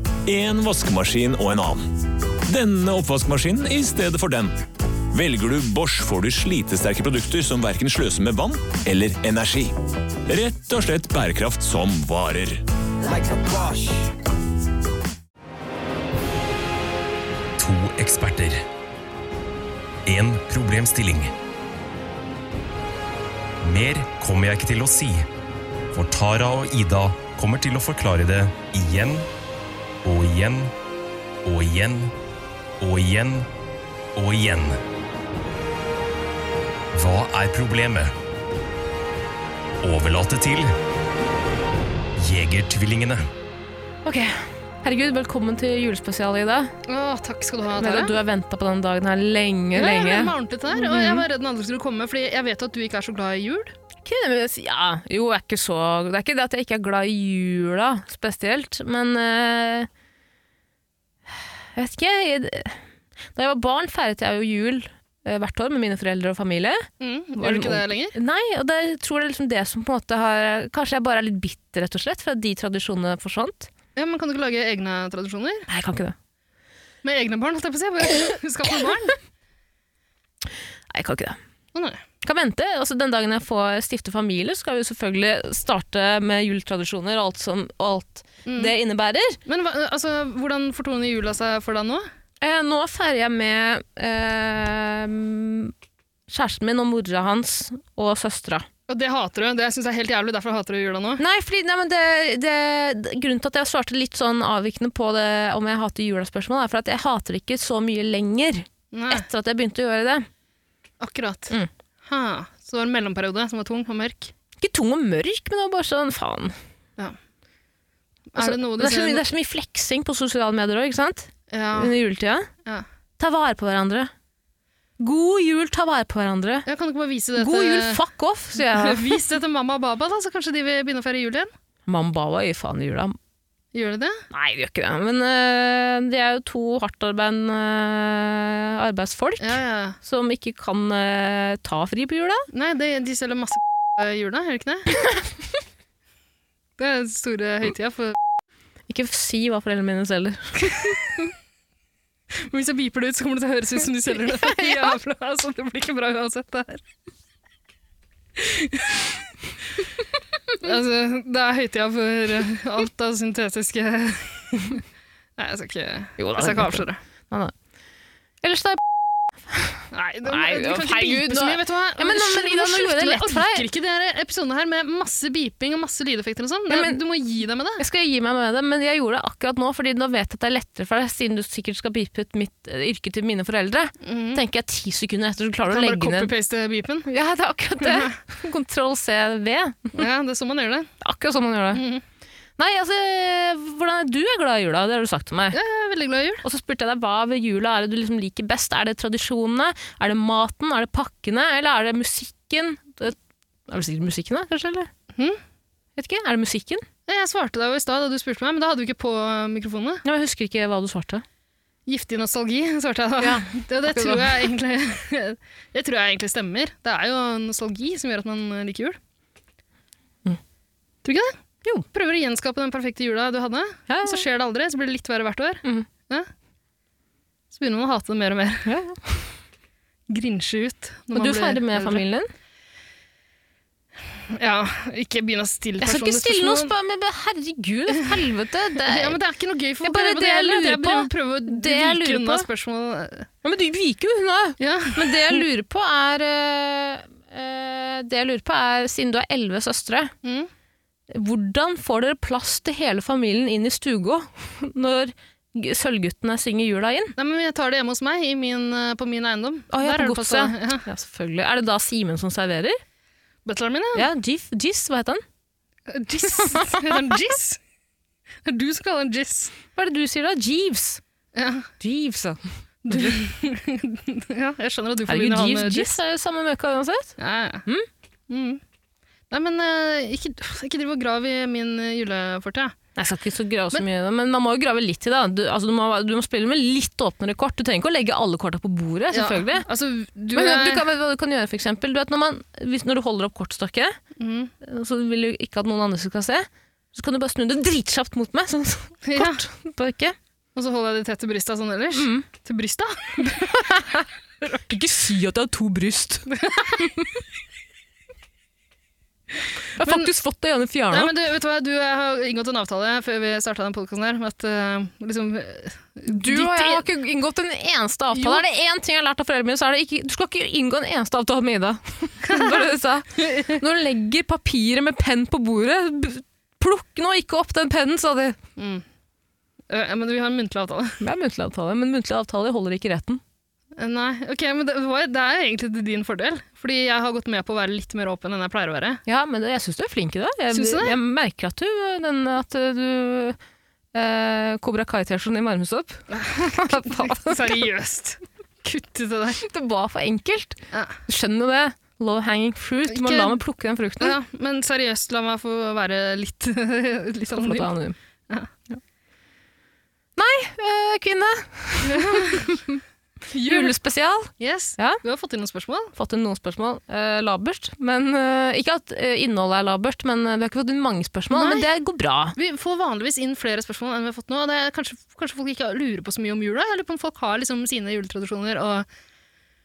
En vaskemaskin og en annen. Denne oppvaskmaskinen i stedet for den. Velger du Bosch får du slitesterke produkter som verken sløser med vann eller energi. Rett og slett bærekraft som varer. To eksperter. En problemstilling. Mer kommer jeg ikke til å si, for Tara og Ida kommer til å forklare det igjen og igjen og igjen og igjen og igjen. Hva er problemet? Overlate til Jegertvillingene. Ok, herregud, velkommen til julespesial, Ida. Åh, takk skal du ha, Vet Tara. at du har venta på denne dagen her lenge, Ja, jeg lenge. Mm-hmm. gleder meg ordentlig til det her, og jeg var redd den andre skulle komme, fordi jeg vet at du ikke er så glad i jul. Ikke det, men jeg sier- Ja, jo, jeg er ikke så Det er ikke det at jeg ikke er glad i jula spesielt, men eh, Jeg vet ikke. Jeg, da jeg var barn, feiret jeg jo jul eh, hvert år med mine foreldre og familie. Var Mm, gjør det du ikke det noe- lenger? Nei, og det, jeg tror det er liksom det som på en måte har Kanskje jeg bare er litt bitter, rett og slett, for at de tradisjonene forsvant. Ja, men Kan du ikke lage egne tradisjoner? Nei, jeg kan ikke det. Med egne barn, holdt jeg på å si. Bare Skaff noen barn. Nei, jeg kan ikke det. Å, nei. kan vente. Altså, den dagen jeg får stifte familie, så skal vi jo selvfølgelig starte med juletradisjoner og alt, som, og alt Mm. det innebærer. Men hva, altså, hvordan fortoner jula seg for deg nå? Eh, nå feirer jeg med eh, kjæresten min og mora hans og søstera. Og det hater du. Det syns jeg er helt jævlig. Derfor hater du jula nå. Nei, fordi, nei, men det, det, det- grunnen til at jeg svarte litt sånn avvikende på det om jeg hater julaspørsmål, er for at jeg hater det ikke så mye lenger Nei, etter at jeg begynte å gjøre det. akkurat. Mm. Ha. Så det var en mellomperiode som var tung og mørk. Ikke tung og mørk, men det var bare sånn faen. Altså, er det noe du det, er så ser mye, det er så mye fleksing på sosiale medier òg, ikke sant? ja. Under juletida. Ja. Ta vare på hverandre. God jul, ta vare på hverandre. Jeg kan du ikke bare vise det God til jul, fuck off, sier jeg. Vis det til mamma og baba, da, så kanskje de vil begynne å feire jul igjen. Mambawa gir faen i jula. Gjør de det? Nei, det gjør ikke det. Men øh, de er jo to hardtarbeidende øh, arbeidsfolk Ja, ja. som ikke kan øh, ta fri på jula. Nei, de, de selger masse i jula, gjør de ikke det? Det er den store høytida. For... Ikke si hva foreldrene mine selger. Men Hvis jeg beeper det ut, så kommer det til å høres ut som de selger det. Jævla, altså, det blir ikke bra uansett, det her. altså, det er høytida for eh, alt av syntetiske Nei, jeg skal ikke, Jo, jeg skal ikke avsløre. Ellers da, Nei, det, Nei, du kan ikke herregud, beepe så nå- mye, vet du hva. Ja, men- men Ida, nå gjorde jeg det lett for deg. Jeg orker ikke de her episodene her med masse beeping og masse lydeffekter og sånn. Ja, men- Du må gi deg med det. jeg skal gi meg med det, men jeg gjorde det akkurat nå, fordi nå vet jeg at det er lettere for deg, siden du sikkert skal bipe ut mitt øh, yrke til mine foreldre. Mm. tenker jeg ti sekunder etter, så klarer du Kan å bare legge ned. copy-paste beepen. Ja, det er akkurat det. Kontroll CV. Det er Ja, det er sånn man gjør det. akkurat sånn man gjør det. Mhm. Nei, altså, hvordan er du er glad i jula? Det har du sagt til meg. Jeg er veldig glad i jul. Og så spurte jeg deg hva ved jula er det du liksom liker best? Er det tradisjonene? Er det maten? Er det pakkene? Eller er det musikken? Det er vel sikkert musikken, da, kanskje? eller? Mhm. Vet ikke. Er det musikken? Ja, Jeg svarte deg jo i stad da du spurte meg, men da hadde du ikke på mikrofonene. Ja, men jeg husker ikke hva du svarte. Giftig nostalgi, svarte jeg da. Ja, det, det, akkurat tror da. jeg egentlig, det tror jeg egentlig stemmer. Det er jo nostalgi som gjør at man liker jul. Tror du ikke det? Mm. Jo. Prøver å gjenskape den perfekte jula du hadde, Ja, og så skjer det aldri, så blir det litt verre hvert år. Mhm. Ja. Så begynner man å hate det mer og mer. ja, ja. Grinsje ut. Og når man du blir feirer med eldre. familien din? Ja, ikke begynne å stille Jeg skal ikke personlige stille noe spørsmål. spørsmål, men herregud, helvete. Det er... sånn Ja, men det er ikke noe gøy for Det er bare meg, men det jeg heller at lurer på. Jeg prøver, prøver å Det jeg vike lurer unna på. spørsmål. ja, men du viker jo unna. Ja. Men det jeg lurer på er eh, eh, Det jeg lurer på er, siden du har elleve søstre, Mm. hvordan får dere plass til hele familien inn i stugå når g- Sølvguttene synger jula inn? Nei, men jeg tar det hjemme hos meg, i min, eh, på min eiendom. Å, ja, på Der er det godset. plass til- Ja. Ja, selvfølgelig. Er det da Simen som serverer? Butleren min, Ja, Jif, Jis, hva heter han? ja. Jizz. Heter han Jizz? Det er du som kaller han Jizz. Hva er det du sier da? Jeeves. Ja. Jeeves, ja. ja, jeg skjønner at Herregud, du forbinder han Jeeves, med Jizz. Jis er jo samme møkka uansett. Ja, ja. Hm? Mm. Nei, men eh, ikke, ikke driv og grav i min eh, julefortid. Nei, Jeg skal ikke så grave så mye, men man må jo grave litt i det. da. Du, altså, du, må, du må spille med litt åpnere kort. Du trenger ikke å legge alle korta på bordet, Ja, selvfølgelig. Altså, du Men er... du kan, vet du hva du kan gjøre, for eksempel? Du vet, når, man, hvis, når du holder opp kortstokket, Mm. så vil du ikke at noen andre skal se. Så kan du bare snu det dritkjapt mot meg. Sånn, sånn Ja. kort på øyet. Og så holder jeg det tett til brysta sånn ellers. Mm. Til brysta? Ikke si at jeg har to bryst. jeg har Men- faktisk fått det ene Nei, fjerna. men du, vet du hva, du jeg har inngått en avtale før vi starta den podkasten her, med at eh, liksom eh, Du og jeg har ikke inngått en eneste avtale. Jo. Er det én ting jeg har lært av foreldrene mine, så er det ikke Du skal ikke inngå en eneste avtale med Ida. Det var det de sa. Når du legger papiret med penn på bordet, b- plukk nå ikke opp den pennen, sa de. mm. Eh, Men vi har en muntlig avtale. Det er muntlig avtale, men muntlig avtale holder ikke i retten. Eh, Nei, ok, men det, var- det er egentlig til din fordel. Fordi jeg har gått med på å være litt mer åpen enn jeg pleier å være. Ja, men jeg syns du er flink i det. Jeg, Syns du det? jeg merker at du, den, at du eh, Kobra Kai-T-skjorten i marmesopp. Seriøst. Kutt ut det der. det var for enkelt. Ja. Du skjønner det. Low hanging fruit. Du må Ikke- la meg plukke den frukten. Ja, men seriøst, la meg få være litt, litt Skal få lov til å være anonym. anonym. Ja. Ja. Nei, eh, kvinne. Julespesial. Yes. Ja. Du har fått inn noen spørsmål. Fått inn noen spørsmål. Eh, labert. Men, eh, ikke at eh, innholdet er labert, men eh, vi har ikke fått inn mange spørsmål. Nei. Men det går bra. Vi får vanligvis inn flere spørsmål enn vi har fått nå. og Det er kanskje, kanskje folk ikke lurer på så mye om jula. Jeg lurer på om folk har liksom sine juletradisjoner og